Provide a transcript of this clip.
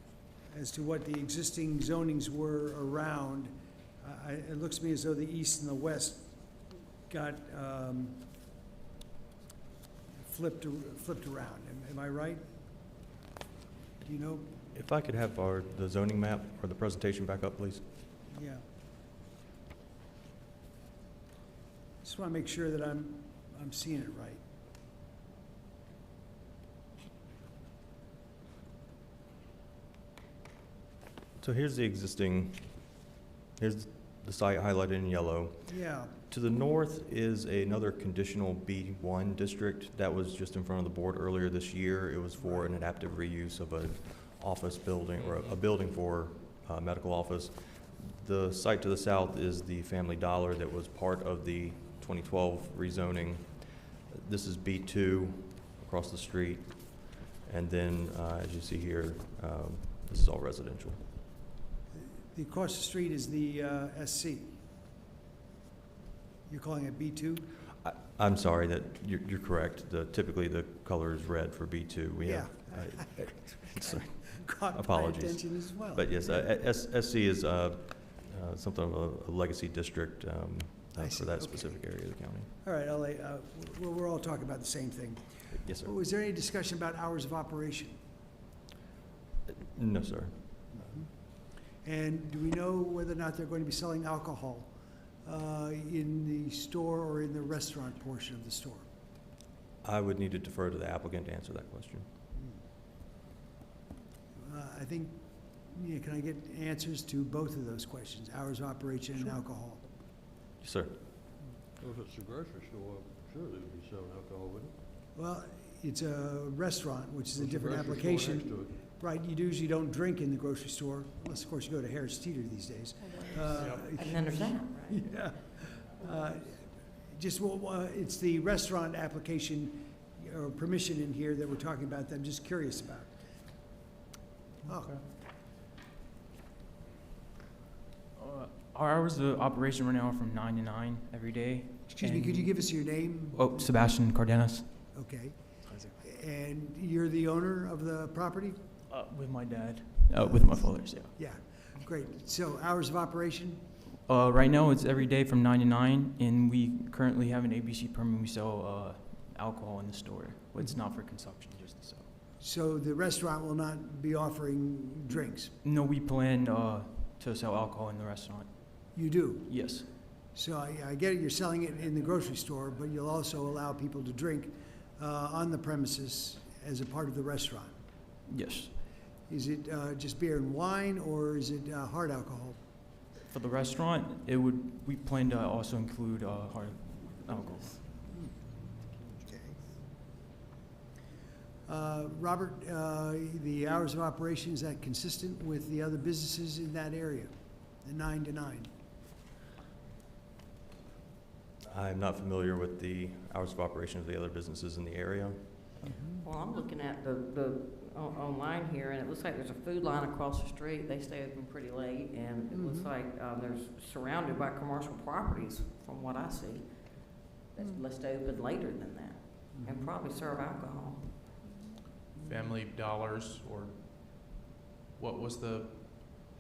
as to what the existing zonings were around. I, I- it looks to me as though the east and the west got, um, flipped, ar- flipped around. Am- Am I right? Do you know? If I could have our, the zoning map or the presentation back up, please. Yeah. Just want to make sure that I'm, I'm seeing it right. So here's the existing, here's the site highlighted in yellow. Yeah, To the north is another conditional B1 district that was just in front of the board earlier this year. It was for an adaptive reuse of an office building, or a building for uh, medical office. The site to the south is the Family Dollar that was part of the 2012 rezoning. This is B2 across the street. And then, uh, as you see here, um, this is all residential. the across the street is the uh, SC. You're calling it B2? I- I'm sorry that, you're, you're correct. The, typically, the color is red for B2. We have, Yeah. I- sorry. Caught my Apologies. attention as well. But yes, uh, S- SC is uh, uh, something of a- a legacy district um, uh, I see, for that okay. specific area of the county. All right, I'll, uh, we're, we're all talking about the same thing. Yes, sir. Was there any discussion about hours of operation? No, sir. And do we know whether or not they're going to be selling alcohol uh, in the store or in the restaurant portion of the store? I would need to defer to the applicant to answer that question. Uh, I think, yeah, can I get answers to both of those questions, hours of operation and Sure. alcohol? Yes, sir. Well, If it's a grocery store, sure they would be selling alcohol, wouldn't it? Well, it's a restaurant, which is a If different grocery store next application. to it, Right, you usually don't drink in the grocery store, unless, of course, you go to Harris Teeter these days. Uh, I can understand, right? Yeah. Uh, Just, wa- wa- it's the restaurant application or permission in here that we're talking about that I'm just curious about. Oh, Uh, Our hours of operation right now are from nine to nine every day. excuse me, could you give us your name? Oh, Sebastian Cardenas. Okay. And you're the owner of the property? Uh, with my dad. Uh, with my fathers, yeah. Yeah, great. So hours of operation? Uh, right now it's every day from nine to nine, and we currently have an ABC permit. We sell uh, alcohol in the store, but it's not for consumption, just to sell. So the restaurant will not be offering drinks? No, we plan uh, to sell alcohol in the restaurant. You do? Yes, So I, I get it, you're selling it in the grocery store, but you'll also allow people to drink uh, on the premises as a part of the restaurant. yes. Is it uh, just beer and wine, or is it uh, hard alcohol? For the restaurant, it would. We plan to also include uh, hard alcohol. Okay. Uh, Robert, uh, the hours of operation, is that consistent with the other businesses in that area, the nine to nine? I am not familiar with the hours of operation of the other businesses in the area. Well, I'm looking at the, the, on- online here, and it looks like there's a food line across the street. They stay open pretty late, and it looks Mhm. like, um, there's surrounded by commercial properties, from what I see. That's Mm. left open later than that, and probably serve alcohol. Family Dollars or what was the